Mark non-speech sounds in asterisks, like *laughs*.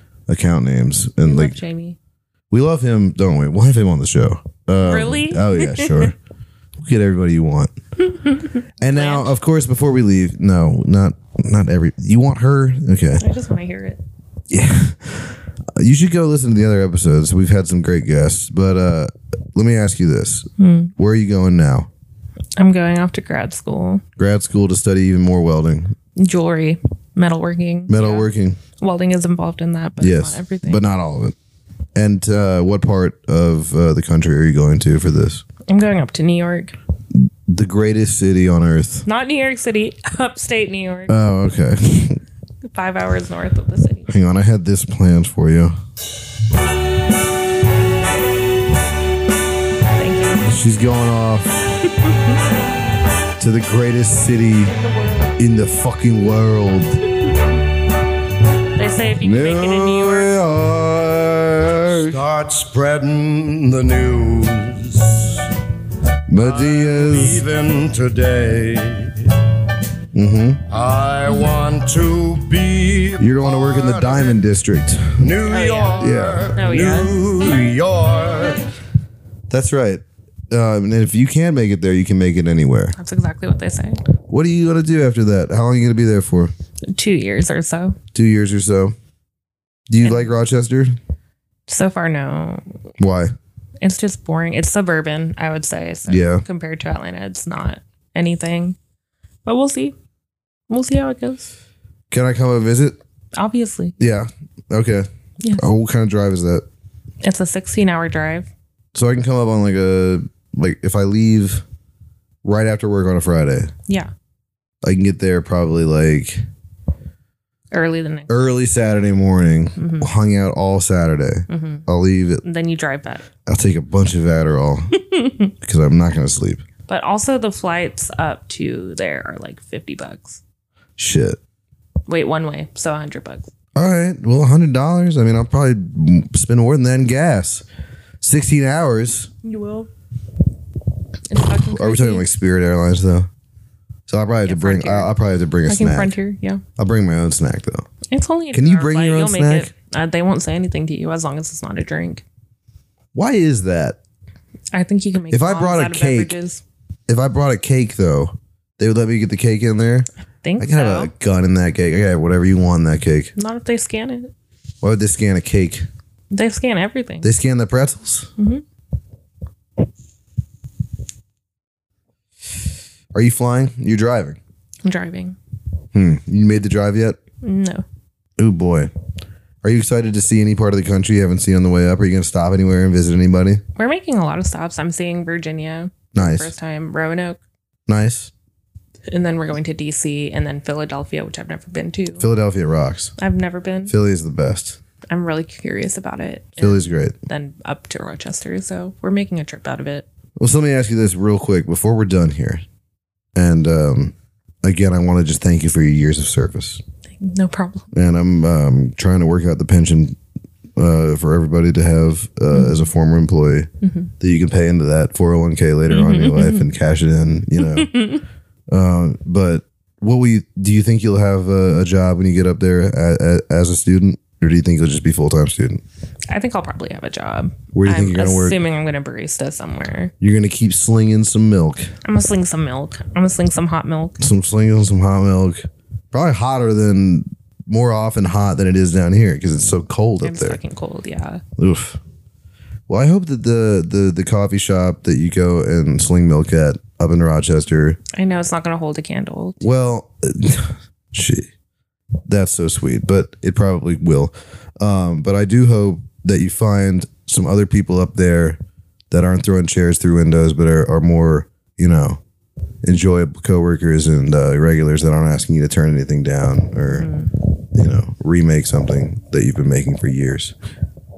account names I and love like Jamie. we love him, don't we? We'll have him on the show. Um, Really? *laughs* Oh yeah, *laughs* sure. we'll get everybody you want. and now, of course, before we leave, no, not not every. You want her? Okay. I just want to hear it. You should go listen to the other episodes. We've had some great guests, but uh let me ask you this: Hmm. Where are you going now? I'm going off to grad school. Grad school to study even more welding, Jewelry, metalworking. metalworking. Yeah. Welding is involved in that, but Yes, not everything. but not all of it. And uh, what part of uh, the country are you going to for this? I'm going up to New York. The greatest city on earth. Not New York City, *laughs* upstate New York. Oh, okay. *laughs* five hours north of the city. Hang on, I had this planned for you. Thank you. She's going off to the greatest city in the fucking world. They say if you can make it in New York. York. Start spreading the news. Madia's Even today. I want to be. Mm-hmm. You're going to work in the part of Diamond District. New Oh, York. yeah. Yeah. Oh, yeah. New York. That's right. Um, and if you can make it there, you can make it anywhere. That's exactly what they say. What are you going to do after that? How long are you going to be there for? Two years or so. two years or so. Do you like Rochester? So far, no. Why? It's just boring. It's suburban, I would say. So Yeah. Compared to Atlanta, it's not anything. But we'll see. We'll see how it goes. Can I come and visit? Obviously, Yeah. Okay. Yes. Oh, what kind of drive is that? it's a 16 hour drive. So I can come up on like a like if I leave right after work on a Friday, Yeah. I can get there probably like Early the next. early Saturday morning. Mhm. Hung out all Saturday. Mhm. I'll leave it. And Then you drive back. I'll take a bunch of Adderall because I'm not gonna sleep. But also, the flights up to there are like 50 bucks. Shit. Wait, one way. So 100 bucks. All right. Well, hundred dollars. I mean, I'll probably spend more than that in gas. Sixteen hours. You will. It's fucking Are we crazy. talking like Spirit Airlines though? So I probably have Yeah, to bring. Frontier. I, I probably have to bring a Like in snack. Frontier, yeah. I'll bring my own snack though. It's only. a Can you two-hour bring your own flight. You'll make it. Uh, they won't say anything to you as long as it's not a drink. Why is that? I think you can make. If I bombs brought a out of cake- beverages. If I brought a cake though, they would let me get the cake in there. think I I can have a gun in that cake. I can have whatever you want in that cake. Not if they scan it. Why would they scan a cake? They scan everything. They scan the pretzels. Mhm. Are you flying? You're driving. I'm driving. Hmm. You made the drive yet? No, Oh boy. Are you excited to see any part of the country you haven't seen on the way up? Are you going to stop anywhere and visit anybody? we're making a lot of stops. I'm seeing Virginia Nice. first time, Roanoke, Nice. and then we're going to D.C. and then Philadelphia, which I've never been to. Philadelphia rocks. I've never been. Philly is the best. I'm really curious about it. And Philly's great. then up to Rochester, so we're making a trip out of it. Well, so let me ask you this real quick before we're done here. And um, again, I want to just thank you for your years of service. No problem. And I'm um, trying to work out the pension uh, for everybody to have uh, as a former employee that you can pay into that 401k later on in your life and cash it in, you know. Um, but what will you do? You think you'll have a, a job when you get up there a, a, as a student, or do you think you'll just be full time student? I think I'll probably have a job. Where do you I'm think you're gonna work? assuming I'm going to barista somewhere. You're gonna keep slinging some milk, I'm gonna sling some milk. I'm gonna sling some hot milk. some slinging some hot milk, probably hotter than more often hot than it is down here because it's so cold up It's there. fucking cold, yeah. Oof. Well, I hope that the the the coffee shop that you go and sling milk at up in Rochester. I know it's not gonna hold a candle. Well, *laughs* she. That's so sweet, but it probably will. Um, but I do hope that you find some other people up there that aren't throwing chairs through windows, but are, are more, you know, enjoyable coworkers and uh, regulars that aren't asking you to turn anything down or, you know, remake something that you've been making for years.